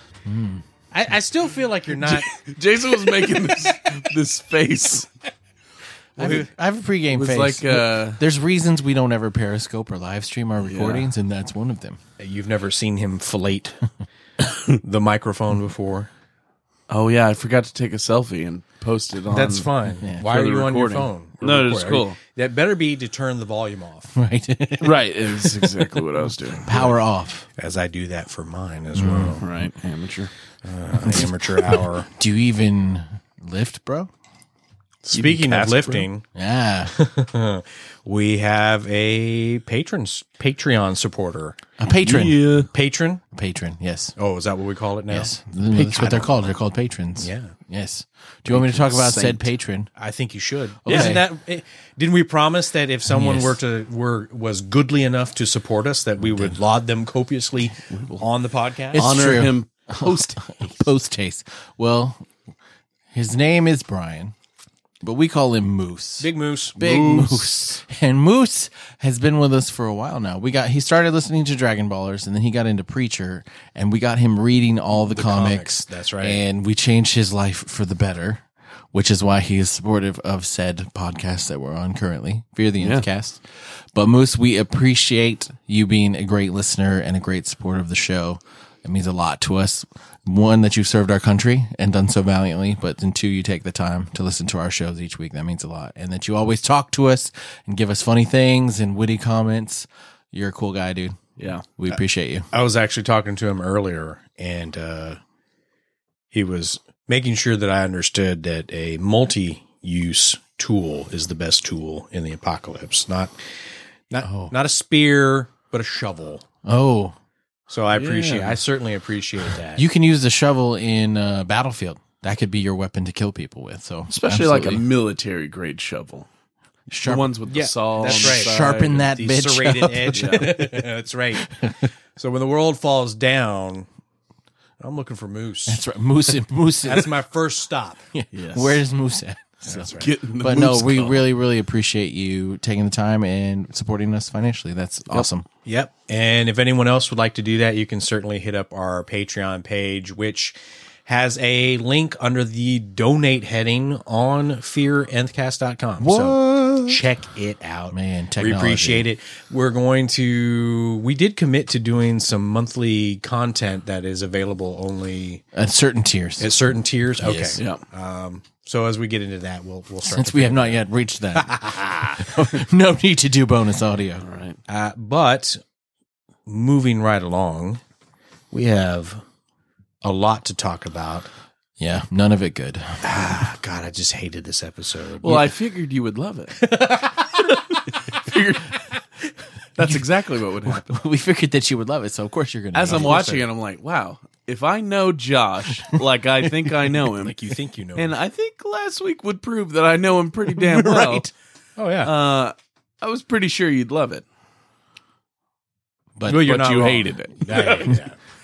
I, I still feel like you're not. Jason was making this this face. I have, a- I have a pregame was face. like, uh, There's reasons we don't ever Periscope or live stream our recordings, and that's one of them. You've never seen him fillet the microphone before. Oh yeah, I forgot to take a selfie and post it on. That's fine. Why For are the you on your recording. phone? No, We're it's recording. cool. That better be to turn the volume off. Right? Right, is exactly what I was doing. Power off. As I do that for mine as well. Right, amateur. Mm. Amateur hour. Do you even lift, bro? Speaking of cast, bro? lifting, Yeah. we have a patrons Patreon supporter. A patron. Yeah. Patron? Patron, yes. Oh, is that what we call it now? Yes. That's what they're called. They're called patrons. Yeah. Yes. Do you want me to talk about Saint. said patron? I think you should. Okay. Isn't that? eh, Didn't we promise that if someone Yes. were to were was goodly enough to support us, that we would laud them copiously on the podcast? It's- Honor true. him. Post. Post haste. Well, his name is Brian, but we call him Moose. Big Moose, Big Moose. And Moose has been with us for a while now. We got he started listening to Dragon Ballers and then he got into Preacher and we got him reading all the, comics, comics, that's right. And we changed his life for the better, which is why he is supportive of said podcast that we're on currently, Fear the Nth Cast. But Moose, we appreciate you being a great listener and a great supporter of the show. It means a lot to us. One, that you've served our country and done so valiantly, but then two, you take the time to listen to our shows each week. That means a lot. And that you always talk to us and give us funny things and witty comments. You're a cool guy, dude. Yeah. Uh, We appreciate you. I was actually talking to him earlier, and uh, he was making sure that I understood that a multi-use tool is the best tool in the apocalypse. Not, not, not a spear, but a shovel. Oh, So I appreciate. I certainly appreciate that. you can use the shovel in uh, Battlefield. That could be your weapon to kill people with. So Especially like a absolutely. military grade shovel. Sharp- the ones with the Yeah, saw. that's on the right. side. sharpen that the bitch serrated up. edge. That's right. So when the world falls down, I'm looking for moose. That's, That's right. Moose. Moose. my first stop. Yes. Where is Moose at? Get in the But no, moose we call. really, really appreciate you taking the time and supporting us financially. That's awesome. Yep. And if anyone else would like to do that, you can certainly hit up our Patreon page, which has a link under the donate heading on fearenthcast.com. So check it out. Man, We technology. appreciate it. We're going to, we did commit to doing some monthly content that is available only At certain tiers. at certain tiers. Okay. Um, Yes. Yeah. So as we get into that, we'll we'll start. Since we have not yet reached that. no need to do bonus audio. All right. Uh, but moving right along, we have a lot to talk about. Yeah, none of it good. Ah, God, I just hated this episode. Well, I figured you would love it. Figured- That's exactly what would happen. we figured that you would love it, so of course you're gonna As love I'm it. watching it, I'm like, wow, if I know Josh like I think I know him, you think you know? and I think last week would prove that I know him pretty damn well, Right. oh yeah. uh, I was pretty sure you'd love it. but Well, you're but not you wrong. hated it. I hated that.